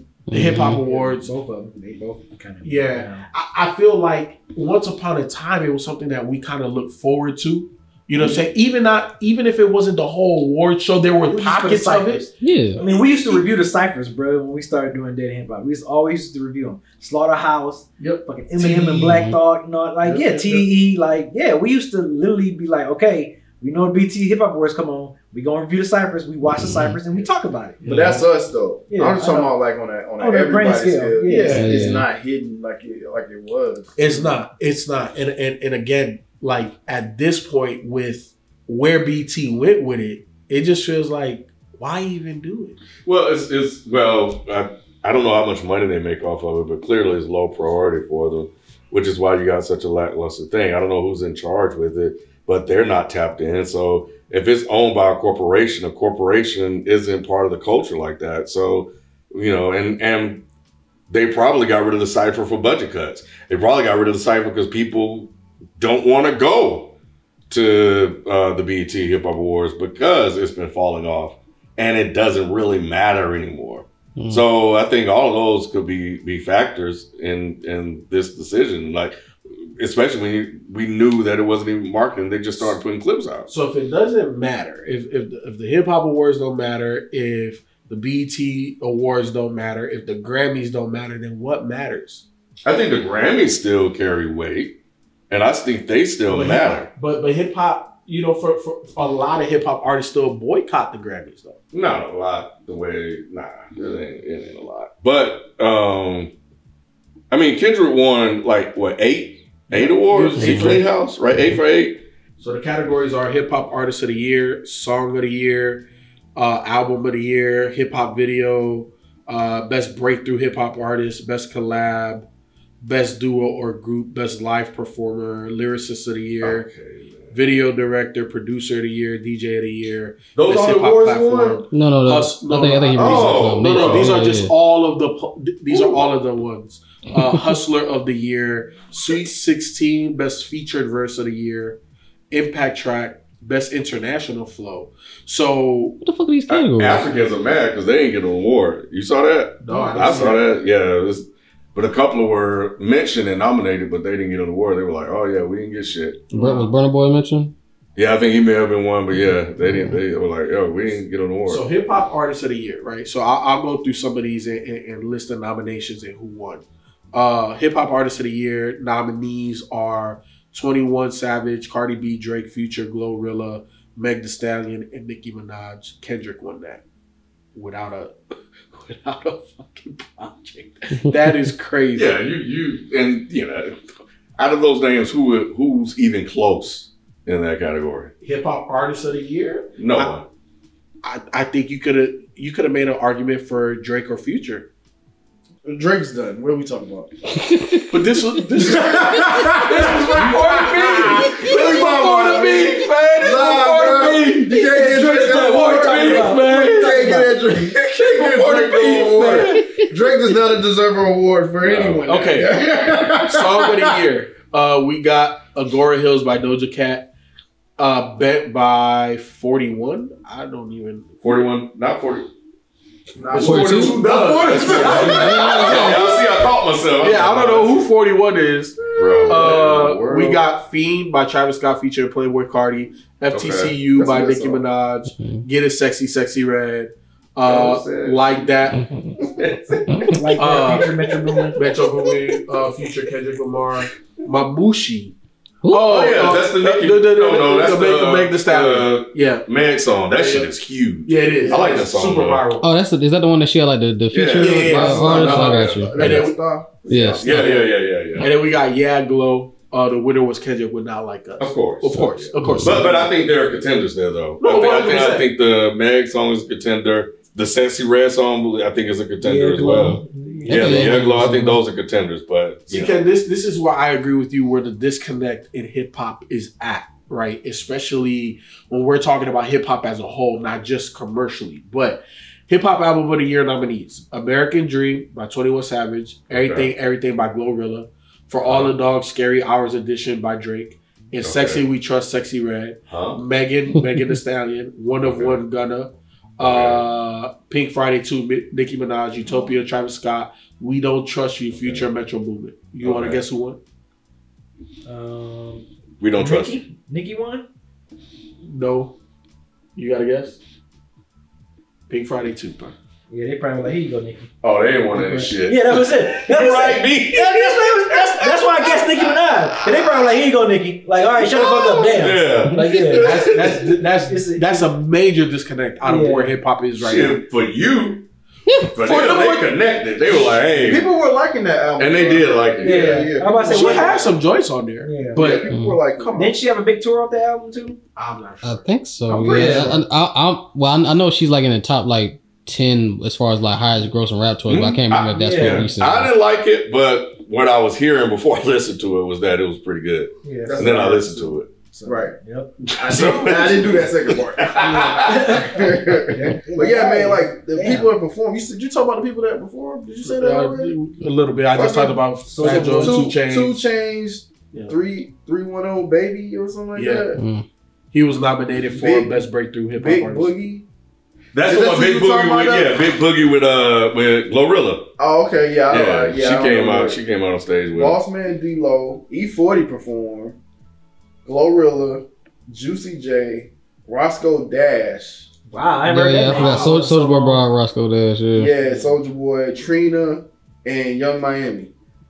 the Hip Hop Mhm. Awards, Both of them. They both kind of. Yeah. I, I feel like once upon a time it was something that we kind of looked forward to. You know what I'm saying? Even not even if it wasn't the whole award show, there were We used pockets of it. Yeah. I mean, we used to review the ciphers, bro, when we started doing Dead Hip Hop. We used always used to review them. Slaughterhouse, Yep. fucking Eminem and Black Thought, you know, like Yep, yeah, yep, TDE, like yeah, we used to literally be like, okay, we know BT Hip Hop Awards come on, we go and review the ciphers, we watch the mm-hmm. ciphers, and we talk about it. But that's us though. Yeah, I'm just talking about like on that on On that the grand scale, scale. yeah. Yeah, it's Yeah. not hidden like it like it was. It's not. It's not. And and, and again, like at this point with where BT went with it, it just feels like why even do it? Well, it's, it's well, I, I don't know how much money they make off of it, but clearly it's low priority for them, which is why you got such a lackluster thing. I don't know who's in charge with it, but they're not tapped in. So if it's owned by a corporation, a corporation isn't part of the culture like that. So you know, and and they probably got rid of the cipher for budget cuts. They probably got rid of the cipher because people don't want to go to uh, the BET Hip Hop Awards because it's been falling off and it doesn't really matter anymore. Mm. So I think all of those could be be factors in in this decision. Like especially when you, we knew that it wasn't even marketing, they just started putting clips out. So if it doesn't matter, if if the, if the hip hop awards don't matter, if the BET awards don't matter, if the Grammys don't matter, then what matters? I think the Grammys still carry weight, and I think they still But matter. hip-hop- But but hip hop, you know, for, for a lot of hip hop artists still boycott the Grammys though. Not a lot. The way, nah, it ain't, it ain't a lot. But um, I mean, Kendrick won like what eight, eight awards. Eight Eight for for eight. House, right? Eight for eight. So the categories are hip hop artist of the year, song of the year, uh, album of the year, hip hop video, uh, best breakthrough hip hop artist, best collab, best duo or group, best live performer, lyricist of the year, Okay, video director, producer of the year, DJ of the year, Those best are the awards platform. No, no, no. Hus- no, I think I think he no. reached Oh, No, no, Mason. these are Yeah, just yeah. all of the. pu- These are all of the ones. Uh, Hustler of the year, Sweet Sixteen, best featured verse of the year, Impact Track, best international flow. So What the fuck are these categories? Africans are mad because they ain't get an award. You saw that? No, I I see saw that. Yeah, it was, but a couple were mentioned and nominated, but they didn't get an award. They were like, "Oh yeah, we didn't get shit." Bur- was Burna Boy mentioned? Yeah, I think he may have been one, but yeah, they didn't. They were like, "Yo, we didn't get an award." So hip hop artist of the year, right? So I'll, I'll go through some of these and, and, and list the nominations and who won. Uh, hip hop artist of the year nominees are Twenty One Savage, Cardi B, Drake, Future, Glorilla, Meg Thee Stallion, and Nicki Minaj. Kendrick won that without a put out a fucking project. That is crazy. Yeah, you you and you know, out of those names, who who's even close in that category? Hip hop artist of the year. No I- one. I, I think you could have you could have made an argument for Drake or Future. Drake's done. What are we talking about? But this was this is Really before the beef, man. This Nah, before the bro. beef. You can't get Drake's that before award, the beef, man. man. You can't get that Drake. You can't get Drake award. Drake does not deserve an award for anyone. Okay. Song of the year. Uh, we got Agora Hills by Doja Cat. Uh, Bent by 41. I don't even. Forty-one, not forty. Nah, 42? Not 42. Yeah, I see. I caught myself. Yeah, I don't know who 41 is. Bro, Uh, World. we got Fiend by Travis Scott featuring Playboi Carti. FTCU That's a by good Nicki song. Minaj. Get it sexy, sexy red. Uh, That like that. Like Uh, that feature Metro Boomin. Metro Boomin, uh, future Kendrick Lamar. Mamushi. Oh, yeah, that's the Nicki- the, the, the, no, no, that's the, the, Meg- the uh, Meg Thee Stallion. uh, yeah, Man song. That shit is huge. yeah, it is. I like that song, Super though. viral. Oh, that's the, is that the one that she had like the, the feature Yeah, yeah, uh, yeah. artist? Uh, I got you. And then- Star. Yes. Yeah, yeah, yeah, yeah, yeah. And then we got Yeah Glow. Uh, the winner was Kendrick with Not Like Us. Of course, Of course, of course. But but I think there are contenders there though. No, I, think, I, think, I think the Meg song is a contender. The Sexy Red song I think is a contender as well. Yeah, the Young Glow, I think those are contenders. But See, know, Ken, this this is where I agree with you where the disconnect in hip hop is at, right? Especially when we're talking about hip hop as a whole, not just commercially. But hip hop album of the year nominees: American Dream by Twenty One Savage, Ehhthang Ehhthang by Glorilla, For All the Dogs, Scary Hours Edition by Drake, and Okay. Sexy We Trust, Sexy Red, huh? Megan Megan Thee Stallion, One of Okay. One Gunna. Uh, Pink Friday 2, Mi- Nicki Minaj, Utopia, Travis Scott, We Don't Trust You, Future, Metro Boomin. You want to guess who won? Um, We don't trust. Nicki? Nicki won? No. You got to guess? Pink Friday 2, bro. Yeah, they probably like, here you go, Nicki. Oh, they ain't want that shit. Yeah, that was it. That was Right, it. B. That- that's, why it was- that's, that's why I guessed Nicki Minaj. And they probably like, here you go, Nicki. Like, all right, shut the fuck up, damn. Yeah. Like, yeah. That's that's that's It's a- that's a major disconnect out of Yeah. where hip hop is right now. For you. But For they, the they connected. They were like, hey. People were liking that album. and they did like it. Yeah. Yeah. yeah. I'm about to say, She what had some joints on there, Yeah. Yeah, but people were like, come on. Didn't she have a big tour off the album, too? I'm not sure. I think so. I'm yeah. sure. I, I, I, well, I, I know she's like in the top like ten as far as like highest grossing rap tours, but I can't remember if that's Yeah. what recent. I didn't like it, but what I was hearing before I listened to it was that it was pretty good. Yeah. And then I listened to it. Right. Yep. I didn't, I didn't do that second part. but yeah, man, like the Damn. people that perform. You said you talk about the people that perform. Did you say that Uh, already? a little bit. I just talked about So Fat Joe, two, Two Chainz. two chains, Yeah. three three one zero baby or something like Yeah. that. Mm. He was nominated for Big- Best Breakthrough Hip Hop Big Artist. Boogie. That's Is the that one who Big Boogie with, about yeah, Big Boogie with uh with Glorilla. Oh, okay, yeah, Yeah, know, yeah. she I came out. that. She came out on stage with. Boss Man D Lo, E40 performed, Glorilla, Juicy J, Roscoe Dash, Wow, I ain't Yeah, heard yeah, that I name. forgot. Soldier Soulja Boy Bra Roscoe Dash. Yeah. yeah, Soulja Boy, Trina, and Young Miami.